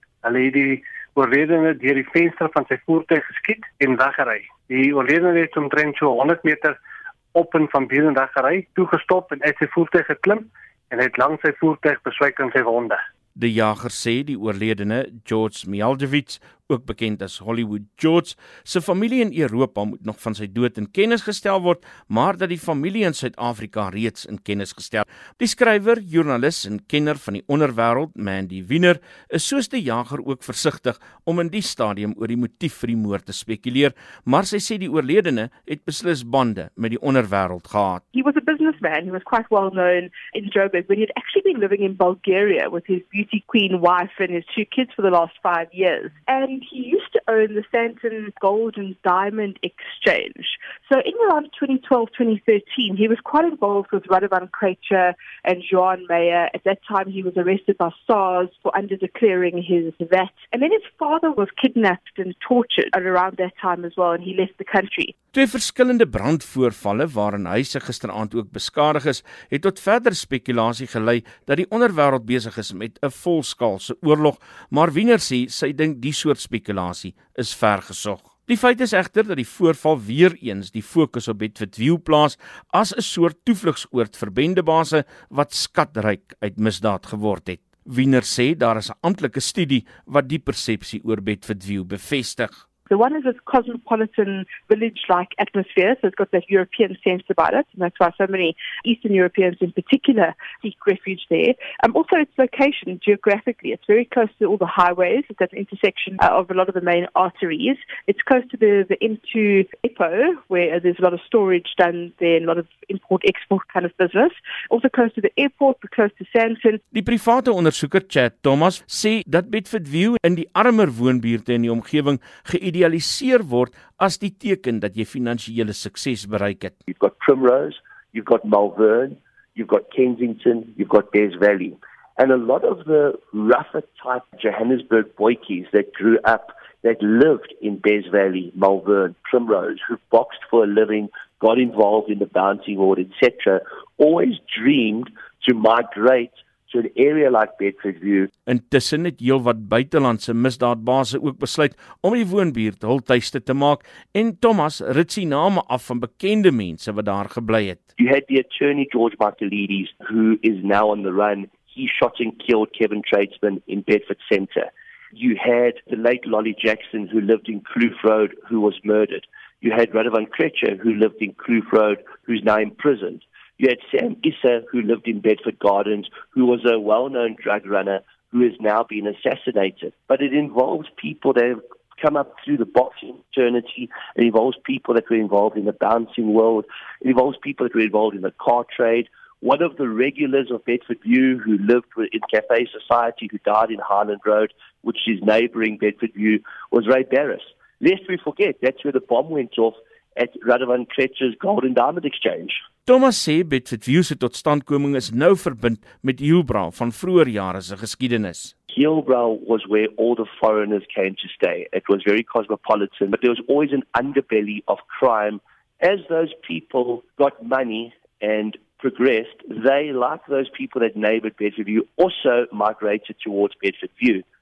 Hulle het die oorledene deur die venster van sy voertuig geskiet en weggery. Die oorledene het omtrent so 100 meter op en van Bieren weggery, toe gestop en uit sy voertuig geklim en het langs sy voertuig beswyk in sy wonde. Die jager sê die oorledene, George Mialjevic, ook bekend as Hollywood George, se familie in Europa moet nog van sy dood in kennis gestel word, maar dat die familie in Suid-Afrika reeds in kennis gestel. Die skrywer, joernalis en kenner van die onderwêreld, Mandy Wiener, is soos die jager ook versigtig om in die stadium oor die motief vir die moord te spekuleer, maar sy sê die oorledene het beslis bande met die onderwêreld gehad. He was a businessman, he was quite well known in Joburg, but he had actually been living in Bulgaria with his beauty queen wife and his two kids for the last 5 years. And he used to own the Stanton Gold and Diamond Exchange. So in around 2012, 2013, he was quite involved with Radovan Krejcer and Joan Mayer. At that time, he was arrested by SARS for underdeclaring his VAT. And then his father was kidnapped and tortured around that time as well, and he left the country. Twee verskillende brandvoorvalle waarin huise gisteraand ook beskadig is, het tot verdere spekulasie gelei dat die onderwêreld besig is met 'n volskaalse oorlog, maar Wiener sê sy dink die soort spekulasie is vergesog. Die feit is egter dat die voorval weer eens die fokus op Bedford View plaas as 'n soort toevlugsoord vir bendebase wat skatryk uit misdaad geword het. Wiener sê daar is 'n amptelike studie wat die persepsie oor Bedford View bevestig. The one is this cosmopolitan village-like atmosphere, so it's got that European sense about it, and that's why so many Eastern Europeans in particular seek refuge there. Um, also, its location geographically, it's very close to all the highways. It's at the intersection uh, of a lot of the main arteries. It's close to the, the M2 Epo, where there's a lot of storage done there and a lot of import-export kind of business. Also close to the airport, but close to Sandton. Die private ondersoeker Chad Thomas sê dat Bedford View in die armer woonbuurte in die omgewing geïdealiseer word as die teken dat jy finansiële sukses bereik het. You've got Primrose, you've got Malvern, you've got Kensington, you've got Des Valley. And a lot of the rougher type Johannesburg boykies that grew up, that lived in Des Valley, Malvern, Primrose, who boxed for a living, got involved in the bouncing ward, etc., always dreamed to migrate to an area like Bedford View. Intussen het heelwat buitelandse misdaadbase ook besluit om die woonbuurt hul tuiste te maak en Thomas rit sy name af van bekende mense wat daar gebly het. You had the attorney George Martelides who is now on the run. He shot and killed Kevin Tradesman in Bedford Centre. You had the late Lolly Jackson who lived in Kloof Road who was murdered. You had Radovan Krejcer who lived in Kloof Road who's now imprisoned. You had Sam Issa, who lived in Bedford Gardens, who was a well known drug runner who has now been assassinated. But it involves people that have come up through the boxing fraternity. It involves people that were involved in the bouncing world. It involves people that were involved in the car trade. One of the regulars of Bedford View who lived in Cafe Society, who died in Highland Road, which is neighboring Bedford View, was Ray Barris. Lest we forget, that's where the bomb went off at Radovan Krejcer's Golden Diamond Exchange. Thomas sê Bedford View se totstandkoming is nou verbind met Hillbrow van vroeër jare se geskiedenis. Hillbrow was where all the foreigners came to stay. It was very cosmopolitan, but there was always an underbelly of crime. As those people got money and progressed, they, like those people that neighbored Bedford View, also migrated towards Bedford View.